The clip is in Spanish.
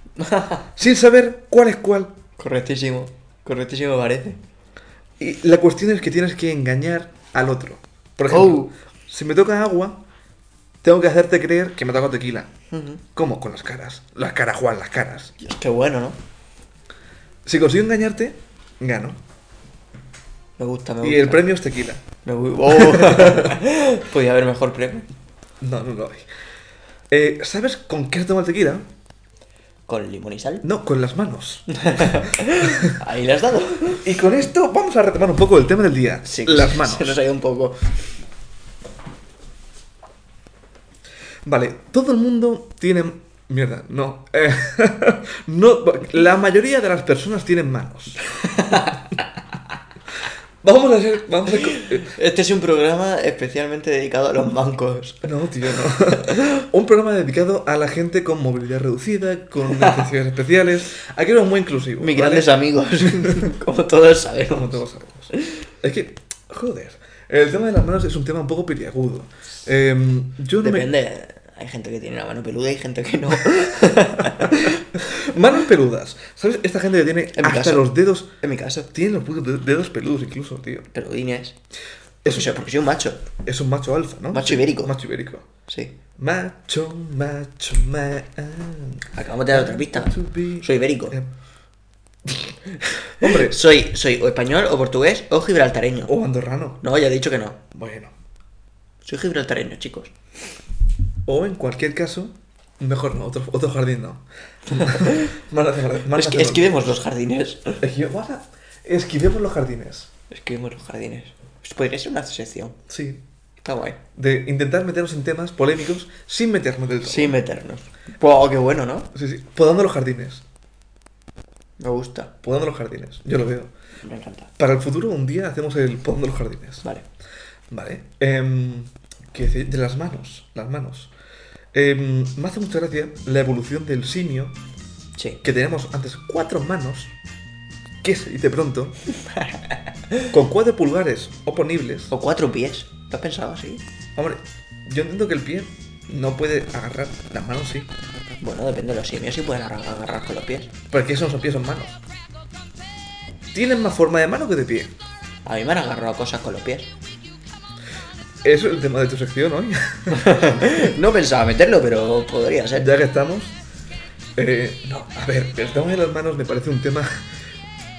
sin saber cuál es cuál. Correctísimo. Correctísimo me parece. Y la cuestión es que tienes que engañar al otro. Por ejemplo, Oh. si me toca agua, tengo que hacerte creer que me toca tequila. Ujú. ¿Cómo? Con las caras. Las caras, Juan, las caras. Qué bueno, ¿no? Si consigo engañarte, gano. Me gusta, me gusta. Y el premio es tequila. Me voy- Oh. Podía haber mejor premio. No, no lo hay. Eh, ¿Sabes con qué se toma el tequila? Con limón y sal. No, con las manos. Ahí le has dado. Y con esto vamos a retomar un poco el tema del día. Sí, las manos. Se nos ha ido un poco. Vale, todo el mundo tiene... Mierda, no. Eh, no. La mayoría de las personas tienen manos. vamos a hacer... Vamos a... eh, Este es un programa especialmente dedicado a los mancos. No, tío, no. un programa dedicado a la gente con movilidad reducida, con necesidades especiales. Aquí era muy inclusivo. Mis ¿vale? grandes amigos. Como todos sabemos. Como todos sabemos. Es que, joder, el tema de las manos es un tema un poco piriagudo. Em, yo no me- Depende. Hay gente que tiene la mano peluda y gente que no. Manos peludas. ¿Sabes? Esta gente que tiene En mi hasta caso. los dedos... En mi caso. Tienen los putos de- dedos peludos incluso, tío. Peludines. Es Porque un, soy, porque soy un macho. es un macho alfa, ¿no? Macho ibérico. Macho ibérico. Sí. Macho, macho, ah. macho. Acabamos de dar otra pista. Soy ibérico. Hombre, Soy, soy o español, o portugués, o gibraltareño. o andorrano. No, ya he dicho que no. Bueno. Soy gibraltareño, chicos. O en cualquier caso, mejor no, otro, otro jardín no. Marta Fernández- Marta Es que, Fernández. esquivemos los jardines. Esquive- guarda, Esquivemos los jardines. Esquivemos los jardines. Pues podría ser una sección. Sí. Está guay. De intentar meternos en temas polémicos sin meternos del todo. Sin meternos. Wow, qué bueno, ¿no? Sí, sí. Podando los jardines. Me gusta. Podando los jardines. Yo lo veo. Me encanta. Para el futuro, un día hacemos el podando los jardines. Vale. Vale. Em, ¿Qué decir? De las manos. Las manos. Em, me hace mucha gracia la evolución del simio, Sí. que teníamos antes cuatro manos, que se dice pronto, con cuatro pulgares oponibles. O cuatro pies. ¿Lo has pensado así? Hombre, yo entiendo que el pie no puede agarrar, las manos sí, Bueno, depende de los simios si pueden agarrar, agarrar con los pies. porque esos son pies, son manos. Tienen más forma de mano que de pie. A mí me han agarrado cosas con los pies. Eso es el tema de tu sección hoy. no pensaba meterlo, pero podría ser. ya que estamos. eh, no, a ver, el tema de las manos me parece un tema.